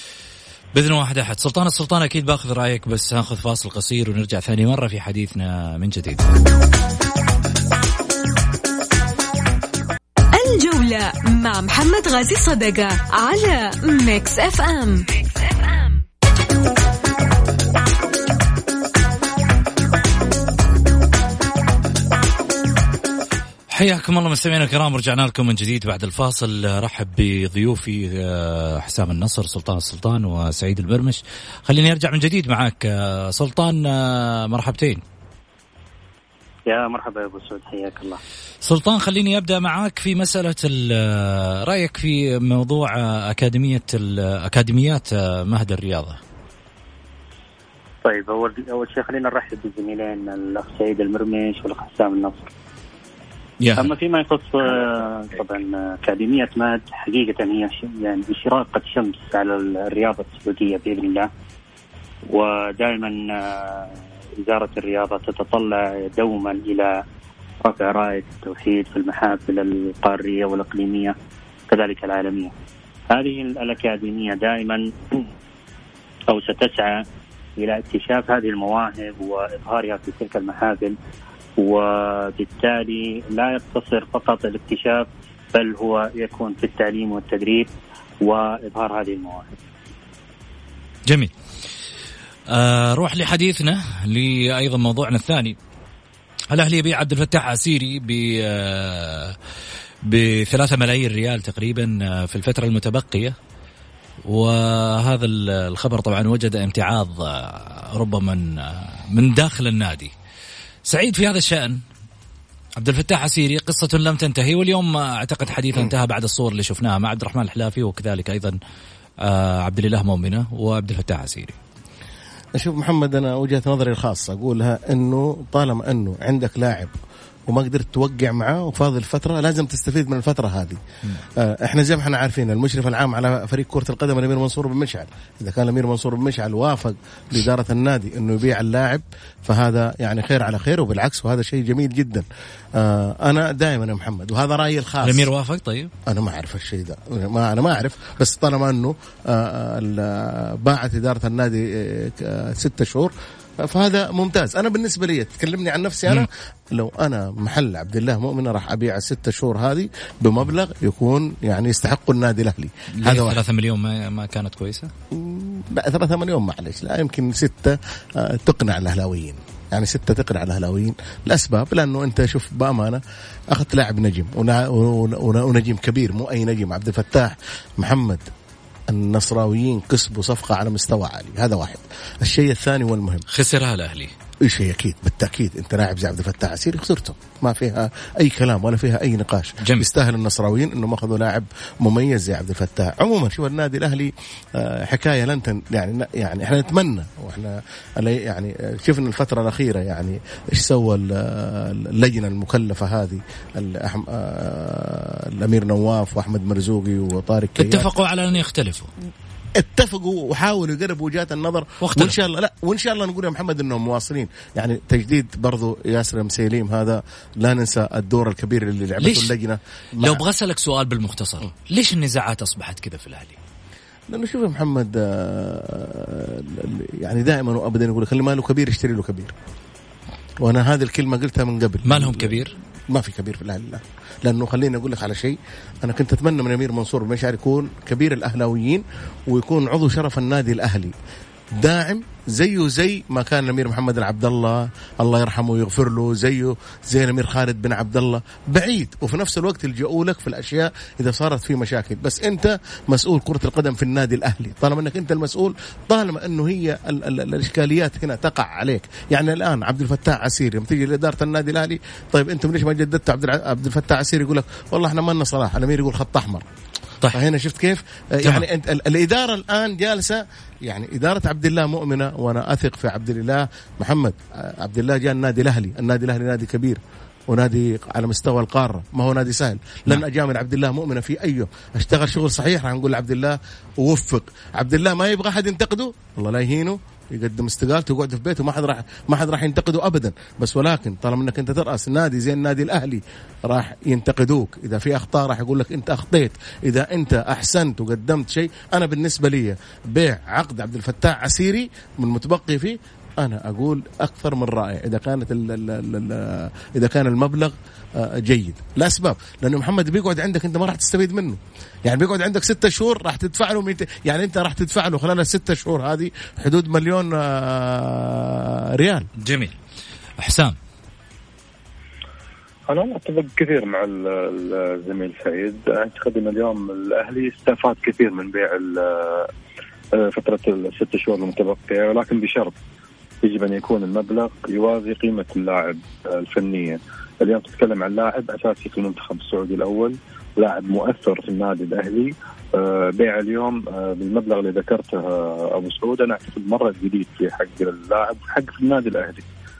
بإذن واحد أحد سلطان السلطان أكيد بأخذ رأيك بس هاخذ فاصل قصير ونرجع ثاني مرة في حديثنا من جديد. مع محمد غازي صدقة على ميكس اف ام حياكم الله مستمعينا الكرام رجعنا لكم من جديد بعد الفاصل. رحب بضيوفي آه، حسام النصر سلطان السلطان وسعيد البرمش خليني أرجع من جديد معك آه، سلطان آه، مرحبتين. يا مرحبا يا أبو سعود حياك الله. سلطان خليني أبدأ معك في مسألة رأيك في موضوع أكاديمية أكاديميات مهد الرياضة. طيب أول أول شيء خلينا نرحب بالزميلين الأخ سعيد المرمش والأخ حسام النصر. يا. أما فيما يخص طبعا أكاديمية مهد حقيقة هي يعني اشراقه شمس على الرياضة السعودية بإذن الله. ودائما وزارة الرياضة تتطلع دوما إلى رفع راية التوحيد في المحافل القارية والإقليمية كذلك العالمية. هذه الأكاديمية دائما أو ستسعى إلى اكتشاف هذه المواهب وإظهارها في تلك المحافل وبالتالي لا يقتصر فقط الاكتشاف بل هو يكون في التعليم والتدريب وإظهار هذه المواهب. جميل. آه روح لحديثنا لايضا موضوعنا الثاني. الأهلي يبيع عبد الفتاح عسيري ب آه بثلاثة ملايين ريال تقريبا آه، في الفترة المتبقية. وهذا الخبر طبعا وجد امتعاض ربما من, من داخل النادي. سعيد في هذا الشأن؟ عبد الفتاح عسيري قصة لم تنتهي واليوم أعتقد حديث انتهى بعد الصور اللي شفناها مع عبد الرحمن الحلافي وكذلك أيضا عبد الإله مؤمنة وعبد الفتاح عسيري. أشوف محمد أنا وجهة نظري الخاصة أقولها إنه طالما إنه عندك لاعب وما قدرت توقع معاه وفاضل فتره لازم تستفيد من الفترة هذه. آه إحنا زي ما إحنا عارفين المشرف العام على فريق كرة القدم الأمير منصور بن مشعل. إذا كان الأمير منصور بن مشعل وافق لإدارة النادي إنه يبيع اللاعب فهذا يعني خير على خير وبالعكس وهذا شيء جميل جدا. آه أنا دائما يا محمد وهذا رأيي الخاص. الأمير وافق؟ طيب. أنا ما أعرف الشيء ده. ما أنا ما أعرف بس طالما إنه آه باعت إدارة النادي آه ستة شهور فهذا ممتاز. أنا بالنسبة لي تكلمني عن نفسي أنا لو أنا محل عبد الله مؤمن راح أبيع الستة شهور هذه بمبلغ يكون يعني يستحق النادي الأهلي. هذا 3 مليون ما, ما كانت كويسة؟ لا 3 مليون معلش لا يمكن ستة آه، تقنع الأهلاويين. يعني ستة تقنع الأهلاويين. لاسباب لأنه أنت شوف بأمانة أخذت لاعب نجم ونجم كبير مو أي نجم. عبد الفتاح محمد النصراويين كسبوا صفقة على مستوى عالي. هذا واحد. الشيء الثاني والمهم. خسرها الأهلي. شيء أكيد؟ بالتأكيد أنت لاعب زي عبد الفتاح عسيري خسرته. ما فيها أي كلام ولا فيها أي نقاش. جميل. يستاهل النصراويين إنهم أخذوا لاعب مميز زي عبد الفتاح. عموما شوف النادي الأهلي آه، حكاية لن تن يعني يعني إحنا نتمنى وإحنا يعني آه، شفنا الفترة الأخيرة يعني إيش سوى اللجنة المكلفة هذه آه، الأمير نواف وأحمد مرزوقي وطارق اتفقوا على أن يختلفوا. اتفقوا وحاولوا يقربوا وجهات النظر. واختلف. وإن شاء الله لا وإن شاء الله نقول يا محمد إنهم مواصلين. يعني تجديد برضو ياسر مسيليم هذا لا ننسى الدور الكبير اللي لعبته اللجنة. لو أبغى أسألك سؤال بالمختصر ليش النزاعات أصبحت كذا في الأهلي؟ لأنه شوف يا محمد آه، يعني دائما وابدا يقول لك اللي ما له كبير يشتري له كبير. وأنا هذه الكلمة قلتها من قبل. ما لهم كبير؟ ما في كبير في الأهلي لا لأنه خليني أقول لك على شيء. أنا كنت أتمنى من أمير منصور المشعر يكون كبير الأهلاويين ويكون عضو شرف النادي الأهلي. داعم زيه زي ما كان الأمير محمد العبد الله الله يرحمه ويغفر له. زيه زي الأمير خالد بن عبد الله بعيد. وفي نفس الوقت يلجؤوا لك في الأشياء إذا صارت في مشاكل. بس أنت مسؤول كرة القدم في النادي الأهلي. طالما أنك أنت المسؤول طالما أنه هي ال ال الإشكاليات هنا تقع عليك. يعني الآن عبد الفتاح عسير يوم تيجي لإدارة النادي الأهلي طيب أنتم ليش ما جددتوا عبد عبد الفتاح عسير يقول لك والله إحنا ما لنا صلاح. الأمير يقول خط أحمر. طيب. فهنا شفت كيف؟ يعني أنت الإدارة الآن جالسة يعني إدارة عبد الله مؤمنة وأنا أثق في عبد الله. محمد عبد الله جاء النادي الأهلي، النادي الأهلي نادي كبير ونادي على مستوى القارة. ما هو نادي سهل. لن نعم. أجامل عبد الله مؤمنة في إيه أشتغل شغل صحيح راح نقول لعبد الله ووفق. عبد الله ما يبغى أحد ينتقده؟ الله لا يهينه. يقدم استقالته ويقعد في بيته ما حد راح ما حد راح ينتقده ابدا. بس ولكن طالما إنك أنت ترأس نادي زي النادي الأهلي راح ينتقدوك. إذا في أخطاء راح يقول لك أنت أخطيت. إذا أنت أحسنت وقدمت شيء أنا بالنسبة لي بيع عقد عبد الفتاح عسيري من متبقي فيه أنا أقول أكثر من رائع إذا كانت ال ال ال إذا كان المبلغ آه، جيد. لأسباب لأنه محمد بيقعد عندك أنت ما راح تستفيد منه. يعني بيقعد عندك ستة شهور راح تدفع له ميت... يعني أنت راح تدفع له خلال الستة شهور هذه حدود مليون آه، ريال. جميل. حسام. أنا أتفق كثير مع الزميل سعيد. أعتقد أن اليوم الأهلي استفاد كثير من بيع آه، فترة الست شهور المتبقية ولكن بشرط. يجب أن يكون المبلغ يوازي قيمة اللاعب الفنية. اليوم تتكلم عن لاعب أساسي في المنتخب السعودي الأول لاعب مؤثر في النادي الأهلي. آه، بيع اليوم آه، بالمبلغ اللي ذكرته آه، أبو سعود. أنا أعتقد مرة جديد في حق اللاعب حق في النادي الأهلي.